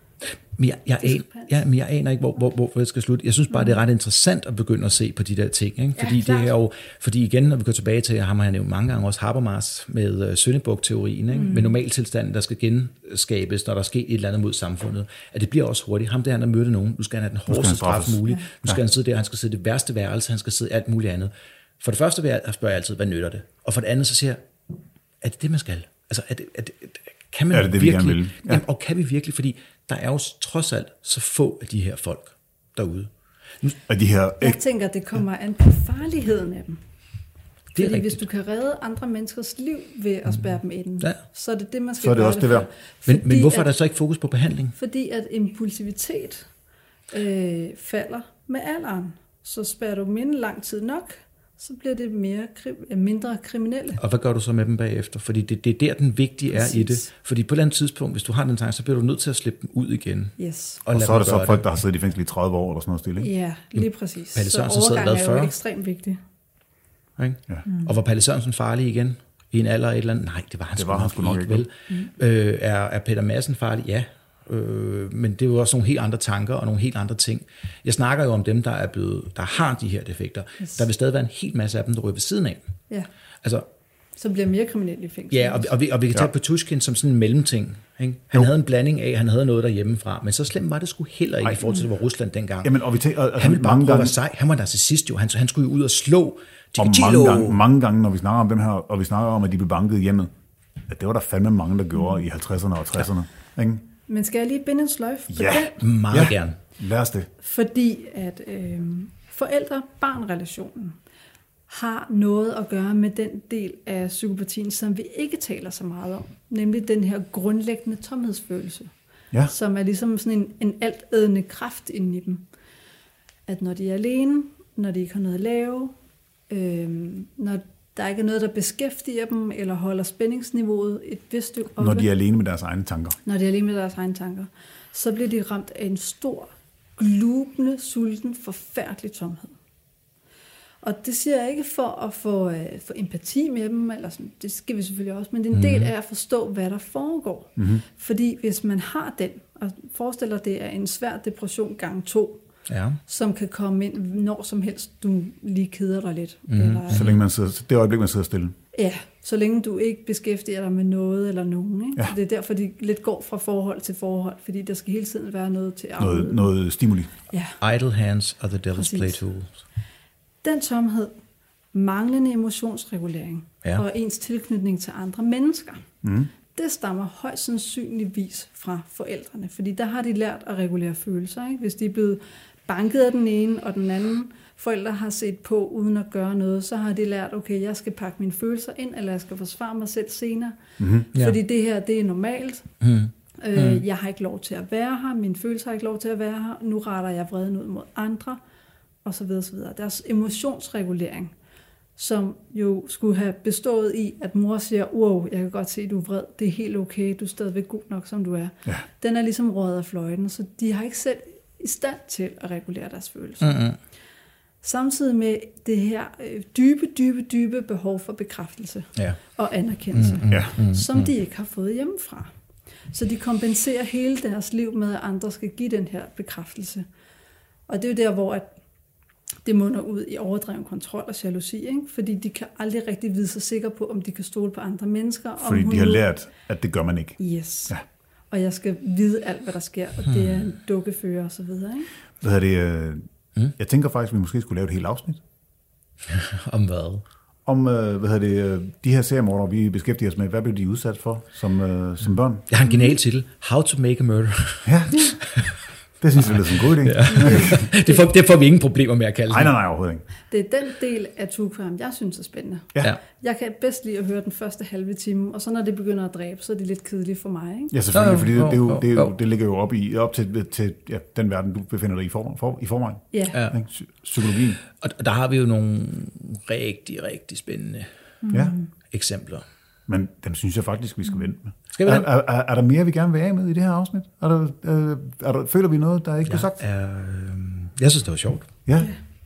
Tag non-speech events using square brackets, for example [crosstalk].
Men jeg, jeg, an, ja, men jeg aner ikke, hvor, hvor, hvor det skal slutte. Jeg synes bare, det er ret interessant at begynde at se på de der ting. Ikke? Fordi, Mm. ja, det er jo, fordi igen, når vi går tilbage til, ham har jeg nævnt mange gange, også Habermas med øh, Sønderbog-teorien, ikke? Mm. med normaltilstanden, der skal genskabes, når der er sket et eller andet mod samfundet, at det bliver også hurtigt. Ham der, han har mødt nogen, nu skal han have den hårdeste straf straffes. mulig. Nu skal han sidde der, han skal sidde i det værste værelse, han skal sidde i alt muligt andet. For det første vil jeg, spørger jeg altid, hvad nytter det? Og for det andet, så siger jeg, er det det, man skal? Altså, er det, er det, kan man Er det det, vi virkelig, gerne vil? Ja. Jamen, og kan vi virkelig? Fordi der er jo trods alt så få af de her folk derude. Og de her... jeg tænker, det kommer an på farligheden af dem. Det er Fordi rigtigt. hvis du kan redde andre menneskers liv ved at spærre dem inden, Ja. så er det det, man skal Så er det gøre også det værd. for. Men, men Fordi hvorfor er at- der så ikke fokus på behandling? Fordi at impulsivitet øh, falder med alderen. Så spærer du minde lang tid nok, så bliver det mere krim, øh, mindre kriminelle. Og hvad gør du så med dem bagefter? Fordi det, det er der, den vigtige er i Præcis. det. Fordi på et eller andet tidspunkt, hvis du har den tanke, så bliver du nødt til at slippe dem ud igen. Yes. Og lade så dem er det så gøre folk, der har siddet i fængsel i 30 år eller sådan noget stille, ikke? Ja, lige præcis. Palle Så Sørensen sad i overgang hvad, er jo 40? ekstremt vigtig. Ikke? Ja. Og var Palle Sørensen farlig igen? I en alder af et eller andet? Nej, det var han, var han sgu nok ikke, vel? Øh, er, er Peter Madsen farlig? Ja. Øh, men det er jo også nogle helt andre tanker og nogle helt andre ting. Jeg snakker jo om dem, der er blevet, der har de her defekter. Yes. Der vil stadig være en hel masse af dem, der ryger ved siden af. Ja. Altså, Så bliver mere kriminelle i fængsel. ja, og, og, vi, og vi kan tage ja. Petushkin som sådan en mellemting. Ikke? Han jo. havde en blanding af, han havde noget derhjemmefra, men så slemt var det sgu heller ikke Ej. i forhold til, hvor Rusland dengang. Jamen, og vi tænker, altså, han ville bare mange prøve gange, at være sej. Han var narcissist jo. Han, han skulle jo ud og slå. og mange gange, mange gange, når vi snakker om dem her, og vi snakker om, at de blev banket i hjemmet, at det var der fandme mange, der gjorde i 50'erne og 60'erne, ikke? Men skal jeg lige binde en sløjf på Ja. den? Meget ja. gerne. Lad os det. fordi at øh, forældre-barn-relationen har noget at gøre med den del af psykopatien, som vi ikke taler så meget om, nemlig den her grundlæggende tomhedsfølelse, Ja. som er ligesom sådan en, en altædende kraft inde i dem. At når de er alene, når de ikke har noget at lave, øh, når der ikke er noget, der beskæftiger dem, eller holder spændingsniveauet et vist stykke oppe Når de er alene med deres egne tanker. når de er alene med deres egne tanker, så bliver de ramt af en stor, glubende, sulten, forfærdelig tomhed. Og det siger jeg ikke for at få, øh, få empati med dem, eller sådan, det skal vi selvfølgelig også, men det er en del af at forstå, hvad der foregår. Mm-hmm. Fordi hvis man har den, og forestiller det er en svær depression gang to, Ja. som kan komme ind når som helst, du lige keder dig lidt. Mm-hmm. Eller, Mhm. Så længe man sidder, det øjeblik, man sidder stille. Ja, så længe du ikke beskæftiger dig med noget eller nogen. Ikke? Ja. Ja. Det er derfor, de lidt går fra forhold til forhold, fordi der skal hele tiden være noget til at Noget, noget stimuli. Ja. Idle hands are the devil's Præcis. play tools. Den tomhed, manglende emotionsregulering Ja. ja. og ens tilknytning til andre mennesker, mm. det stammer højst sandsynligvis fra forældrene, fordi der har de lært at regulere følelser. Ikke? Hvis de er blevet banket af den ene og den anden, forældre har set på uden at gøre noget, så har de lært, okay, jeg skal pakke mine følelser ind, eller jeg skal forsvare mig selv senere, mm-hmm. fordi det her, det er normalt. Mm. Øh, jeg har ikke lov til at være her, mine følelser har ikke lov til at være her, nu retter jeg vreden ud mod andre, og så videre, så videre. Deres emotionsregulering, som jo skulle have bestået i, at mor siger, wow, jeg kan godt se, du er vred, det er helt okay, du er stadigvæk god nok, som du er. Ja. Den er ligesom røget af fløjten, så de har ikke selv i stand til at regulere deres følelser. Mm-hmm. Samtidig med det her øh, dybe, dybe, dybe behov for bekræftelse Ja. og anerkendelse, Mhm. mm, Ja. mm, som de ikke har fået hjemmefra. Så de kompenserer hele deres liv med, at andre skal give den her bekræftelse. Og det er jo der, hvor at det munder ud i overdreven kontrol og jalousi, ikke? fordi de kan aldrig rigtig vide sig sikre på, om de kan stole på andre mennesker. Fordi om hun de har nu- lært, at det gør man ikke. Yes. Ja. Hmm. Ja. Og jeg skal vide alt, hvad der sker, og det er en dukkefører og så videre. Ikke? Hvad er det? Øh, Mhm. jeg tænker faktisk, at vi måske skulle lave et helt afsnit Om hvad? om øh, hvad hedder det, øh, de her seriemordere, vi beskæftiger os med. Hvad blev de udsat for som, øh, som børn? Jeg har en genial titel. How to make a murder. [laughs] Ja, det synes jeg lyder som en god idé. Ja. [laughs] det, får, det får vi ingen problemer med at kalde Nej, den. nej, nej, overhovedet ikke. Det er den del af True Crime, jeg synes er spændende. Ja. Ja. Jeg kan bedst lide at høre den første halve time, og så når det begynder at dræbe, så er det lidt kedeligt for mig. Ikke? Ja, selvfølgelig, Jo, fordi det, det, er jo, jo, det, er jo. jo, det ligger jo op, i, op til, til ja, den verden, du befinder dig i, for, for, i forvejen. Ja. Ja. Ikke? Psy- Psykologien. Og og der har vi jo nogle rigtig, rigtig spændende Ja. eksempler. Men den synes jeg faktisk, vi skal vente med. Skal vi er, den? er, er, er der mere, vi gerne vil af med i det her afsnit? Er der, øh, er der, føler vi noget, der ikke blev sagt? Øh, jeg synes, det var sjovt. Ja. Det